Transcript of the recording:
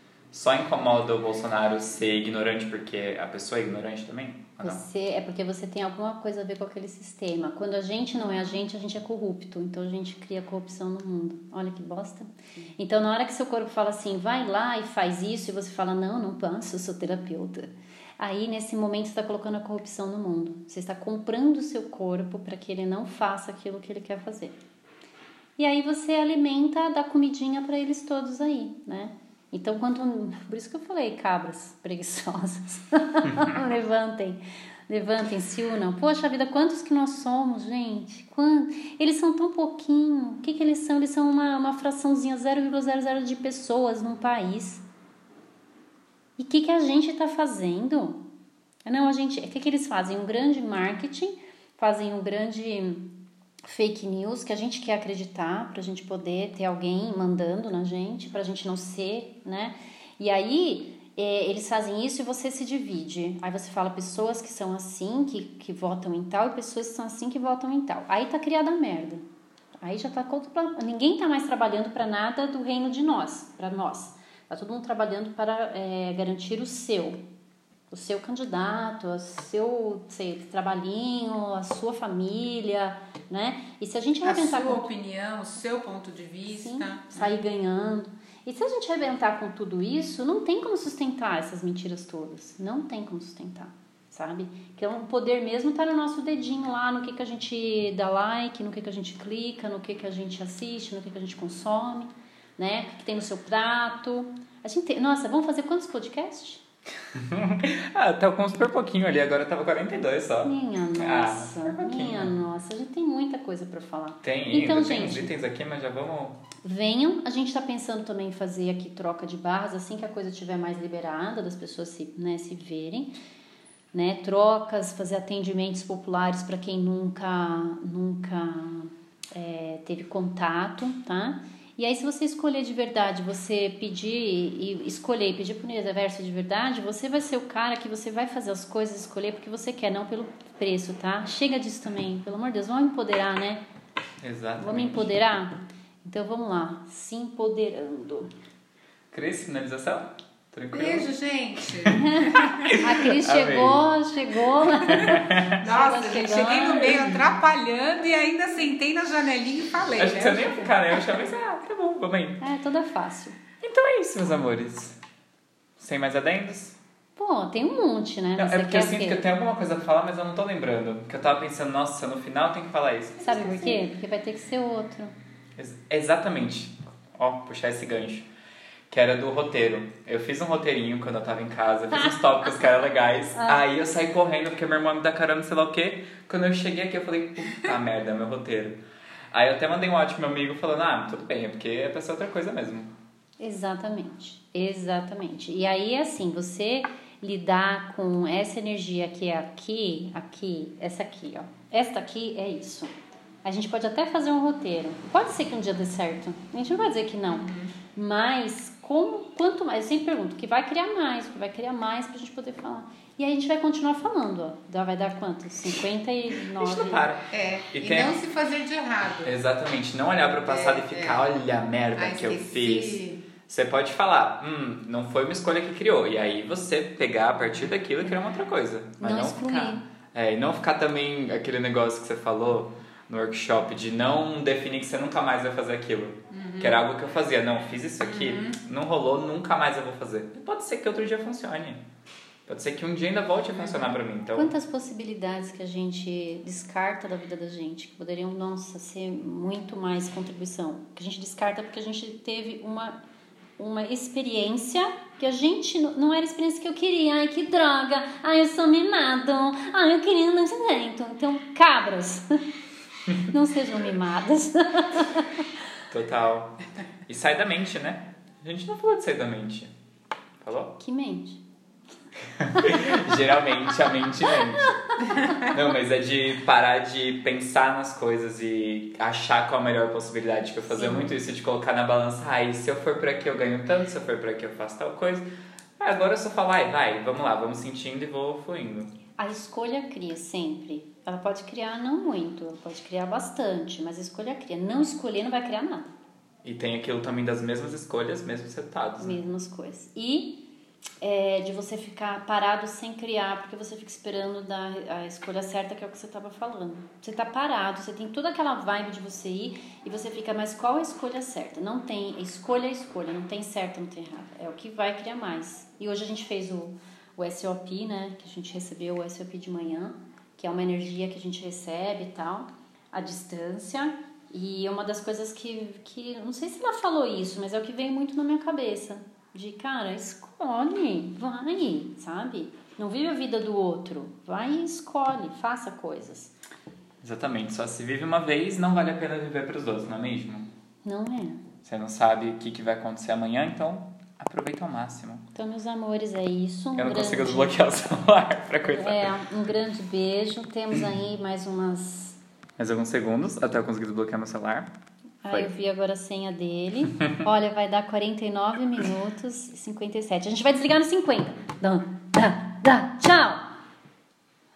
Só incomoda o Bolsonaro ser ignorante porque a pessoa é ignorante também? Você, é porque você tem alguma coisa a ver com aquele sistema. Quando a gente não é a gente, a gente é corrupto. Então a gente cria corrupção no mundo. Olha que bosta. Então na hora que seu corpo fala assim, vai lá e faz isso, e você fala, não, não posso, eu sou terapeuta. Aí nesse momento está colocando a corrupção no mundo. Você está comprando o seu corpo para que ele não faça aquilo que ele quer fazer. E aí você alimenta, dá comidinha para eles todos aí, né? Então, quando. Por isso que eu falei, cabras preguiçosas, levantem. Levantem, se unam. Poxa vida, quantos que nós somos, gente? Quantos? Eles são tão pouquinho. O que, que eles são? Eles são uma, uma fraçãozinha 0,00 de pessoas num país. E o que, que a gente está fazendo? Não, a gente. O que, que eles fazem? Um grande marketing, fazem um grande fake news que a gente quer acreditar para a gente poder ter alguém mandando na gente, para a gente não ser, né? E aí é, eles fazem isso e você se divide. Aí você fala pessoas que são assim, que, que votam em tal, e pessoas que são assim, que votam em tal. Aí tá criada a merda. Aí já tá ninguém tá mais trabalhando para nada do reino de nós, para nós. Tá todo mundo trabalhando para é, garantir o seu, o seu candidato, o seu sei, trabalhinho, a sua família, né? E se a gente arrebentar a sua com... opinião, o seu ponto de vista, Sim, né? sair ganhando. E se a gente arrebentar com tudo isso, não tem como sustentar essas mentiras todas. Não tem como sustentar, sabe? Que o poder mesmo está no nosso dedinho lá, no que, que a gente dá like, no que, que a gente clica, no que, que a gente assiste, no que, que a gente consome, né? O que tem no seu prato. A gente tem... Nossa, vamos fazer quantos podcasts? ah, tá com super pouquinho ali, agora tava 42 só. Minha ah, nossa, ah, minha nossa, a gente tem muita coisa para falar. Tem, então, ainda gente, tem uns itens aqui, mas já vamos. Venham, a gente tá pensando também em fazer aqui troca de barras assim que a coisa estiver mais liberada, das pessoas se, né, se verem. Né, trocas, fazer atendimentos populares para quem nunca, nunca é, teve contato, tá? E aí, se você escolher de verdade, você pedir e escolher pedir pro universo de verdade, você vai ser o cara que você vai fazer as coisas, escolher porque você quer, não pelo preço, tá? Chega disso também, pelo amor de Deus, vamos empoderar, né? Exatamente. Vamos empoderar? Então vamos lá, se empoderando. Cris, finalização? Tranquilo? Beijo, gente. a Cris chegou, chegou. Nossa, gente, cheguei no meio atrapalhando e ainda sentei na janelinha e falei. Acho né? que você nem ficar, né? Eu chamei assim, ah, tá bom, vamos aí. É, toda fácil. Então é isso, meus amores. Sem mais adendos? Pô, tem um monte, né? Não, é porque eu sinto que... que eu tenho alguma coisa pra falar, mas eu não tô lembrando. Porque eu tava pensando, nossa, no final tem que falar isso. Sabe por quê? Porque vai ter que ser outro. Ex exatamente. Ó, puxar esse gancho que era do roteiro. Eu fiz um roteirinho quando eu tava em casa, fiz uns tópicos que eram legais. Ah. Aí eu saí correndo porque meu irmão me dá caramba, sei lá o quê. Quando eu cheguei aqui, eu falei, puta merda, meu roteiro. Aí eu até mandei um pro meu amigo falando, ah, tudo bem, é porque é pra ser outra coisa mesmo. Exatamente, exatamente. E aí, assim, você lidar com essa energia que é aqui, aqui, essa aqui, ó. Esta aqui é isso. A gente pode até fazer um roteiro. Pode ser que um dia dê certo. A gente não vai dizer que não. Uhum. Mas como, quanto mais, eu sempre pergunto, que vai criar mais, que vai criar mais pra gente poder falar. E aí a gente vai continuar falando, ó. Vai dar quanto? 59. A gente não para. É, e, e tem... não se fazer de errado. Exatamente, não olhar para o passado é, e ficar, é. olha a merda Ai, que eu fiz. Você pode falar, hum, não foi uma escolha que criou. E aí você pegar a partir daquilo e criar uma outra coisa. Mas não, não ficar. É, e não ficar também aquele negócio que você falou no workshop de não definir que você nunca mais vai fazer aquilo. Uhum. Que era algo que eu fazia. Não, fiz isso aqui, uhum. não rolou, nunca mais eu vou fazer. Pode ser que outro dia funcione. Pode ser que um dia ainda volte a funcionar para mim. Então... Quantas possibilidades que a gente descarta da vida da gente, que poderiam, nossa, ser muito mais contribuição. Que a gente descarta porque a gente teve uma, uma experiência que a gente não era a experiência que eu queria. Ai, que droga! Ai, eu sou mimado! Ai, eu queria não jeito. Então, cabras! Não sejam mimadas. Total. E sai da mente, né? A gente não falou de sair da mente. Falou? Que mente? Geralmente a mente mente. Não, mas é de parar de pensar nas coisas e achar qual a melhor possibilidade. Que eu fazia muito isso, de colocar na balança, ai, ah, se eu for por aqui eu ganho tanto, se eu for por aqui eu faço tal coisa. Agora eu só falo, ai, vai, vamos lá, vamos sentindo e vou fluindo. A escolha cria sempre. Ela pode criar não muito, ela pode criar bastante, mas escolha cria. Não escolher não vai criar nada. E tem aquilo também das mesmas escolhas, mesmos resultados. Né? Mesmas coisas. E é, de você ficar parado sem criar, porque você fica esperando dar a escolha certa, que é o que você estava falando. Você está parado, você tem toda aquela vibe de você ir e você fica, mas qual a escolha certa? Não tem escolha escolha, não tem certo, não tem errado. É o que vai criar mais. E hoje a gente fez o o SOP, né, que a gente recebeu o SOP de manhã, que é uma energia que a gente recebe e tal, à distância. E é uma das coisas que, que, não sei se ela falou isso, mas é o que veio muito na minha cabeça, De cara, escolhe, vai, sabe? Não vive a vida do outro. Vai e escolhe, faça coisas. Exatamente, só se vive uma vez, não vale a pena viver para os outros, não é mesmo? Não é? Você não sabe o que, que vai acontecer amanhã, então aproveita ao máximo. Então, meus amores, é isso. Um Eu não grande... consigo desbloquear o celular pra coisa. É, um grande beijo. Temos aí mais umas. Mais alguns segundos até eu conseguir desbloquear meu celular. Ah, Foi. eu vi agora a senha dele. Olha, vai dar 49 minutos e 57. A gente vai desligar no 50. Dá, dá, dá. Tchau!